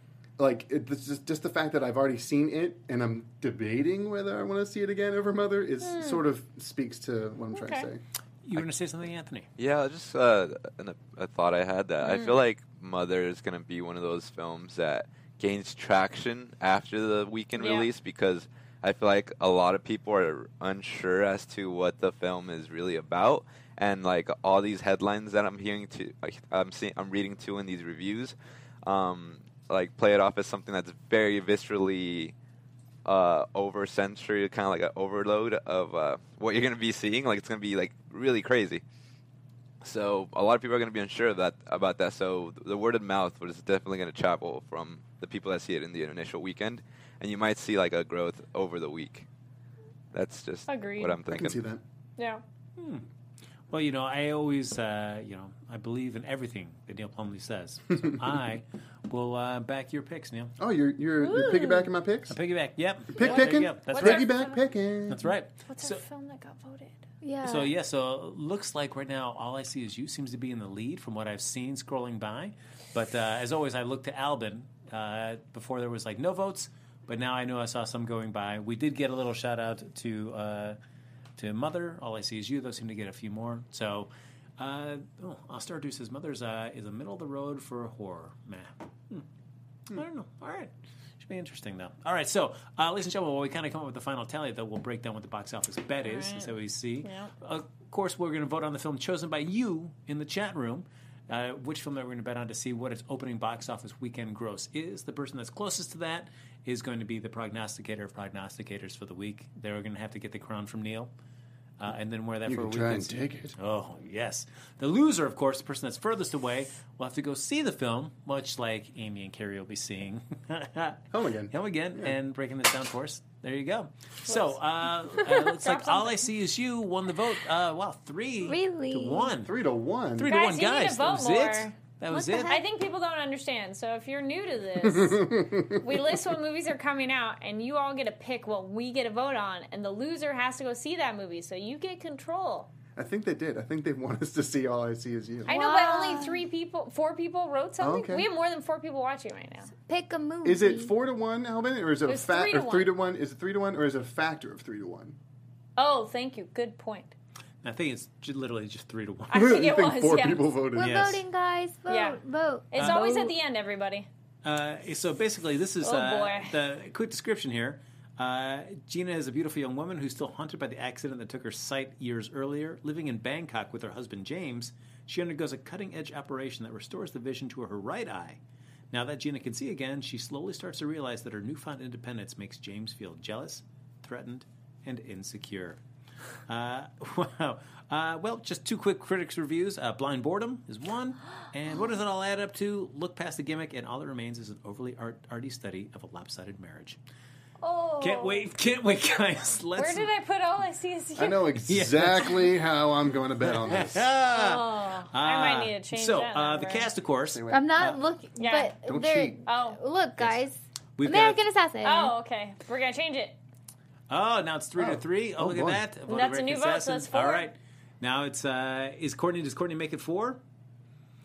like it, this just just the fact that I've already seen it and I'm debating whether I want to see it again over Mother is sort of speaks to what I'm trying to Hmm. Okay. say. You were going to say something, Anthony? Yeah, just uh, an, a thought I had that I feel like Mother is going to be one of those films that gains traction after the weekend Yeah. release because I feel like a lot of people are unsure as to what the film is really about, and like all these headlines that I'm hearing to, like, I'm seeing, I'm reading to in these reviews, um, like play it off as something that's very viscerally uh, over sensory, kind of like an overload of uh, what you're going to be seeing. Like it's going to be like really crazy. So a lot of people are going to be unsure of that about that. So the word of mouth was definitely going to travel from the people that see it in the initial weekend, and you might see like a growth over the week. That's just Agreed. what I'm I thinking. can see that. Yeah. Well, you know, I always, uh, you know, I believe in everything that Neil Plumley says. So I will uh, back your picks, Neil. Oh, you're you're, you're piggybacking my picks. Piggyback. Yep. Pick There you picking. go. That's What's right. our- Piggyback picking. That's right. What's So, that film that got voted? Yeah. so yeah. So looks like right now all I see is you seems to be in the lead from what I've seen scrolling by. But uh, as always, I looked to Albin uh, before there was like no votes. But now I know I saw some going by. We did get a little shout out to uh, to Mother. All I see is you. Those seem to get a few more. So. Uh, oh, Ostar Deuce says Mother's uh, is a middle of the road for horror. Meh. I don't know. All right. Hmm. Should be interesting, though. All right. So, uh, ladies and gentlemen, while we kind of come up with the final tally, though, we'll break down what the box office bet is, All right. so we see. Yeah. Of course, we're going to vote on the film chosen by you in the chat room. Uh, which film that we're going to bet on to see what its opening box office weekend gross is. The person that's closest to that is going to be the prognosticator of prognosticators for the week. They're going to have to get the crown from Neil uh, and then wear that You for a can week. try and take it. Oh, yes. The loser, of course, the person that's furthest away, will have to go see the film, much like Amy and Carrie will be seeing Home again. Him again and breaking this down for us. There you go. So, uh, uh, looks like All I See Is You won the vote. Uh, wow, three Really? to one. Three to one. Three Guys, to one, you need to guys. that vote was it. more. That was the it. heck? I think people don't understand. So if you're new to this, we list what movies are coming out, and you all get to pick what we get a vote on, and the loser has to go see that movie. So you get control. I think they did. I think they want us to see all I see is you. I know, but Wow. only three people, four people wrote something. Okay. We have more than four people watching right now. Pick a movie. Is it four to one, Alvin, or is it, a was fact three to or three one. to one? Is it three to one, or is it a factor of three to one? Oh, thank you. Good point. I think it's j- literally just three to one. I think you it think was. four yeah. people voted? We're Yes. voting, guys. Vote. Yeah. Vote. It's always oh. at the end, everybody. Uh, so basically, this is Oh, uh, boy. the quick description here. Uh, Gina is a beautiful young woman who's still haunted by the accident that took her sight years earlier. Living in Bangkok with her husband James, she undergoes a cutting edge operation that restores the vision to her right eye. Now that Gina can see again, she slowly starts to realize that her newfound independence makes James feel jealous, threatened, and insecure. Uh, wow. Uh, well, just two quick critics reviews. Uh, Blind Boredom is one. And what does it all add up to? Look past the gimmick, and all that remains is an overly art- arty study of a lopsided marriage. Oh, Can't wait, can't wait, guys. Where Let's. did I put all I see is you? I know exactly how I'm going to bet on this. Ah! Oh, I might need to change so, that. uh, the number. cast, of course. Anyway, I'm not looking. yeah. But Don't they're- cheat. Oh, Look, guys. We've American Assassin. oh, okay. We're gonna change it. got. Oh, now it's three to Oh. three. Oh, Oh, look boy. at that. Vote That's a American new vote, so Assassin. that's four. All right. Now it's. Uh, is Courtney. Does Courtney make it four?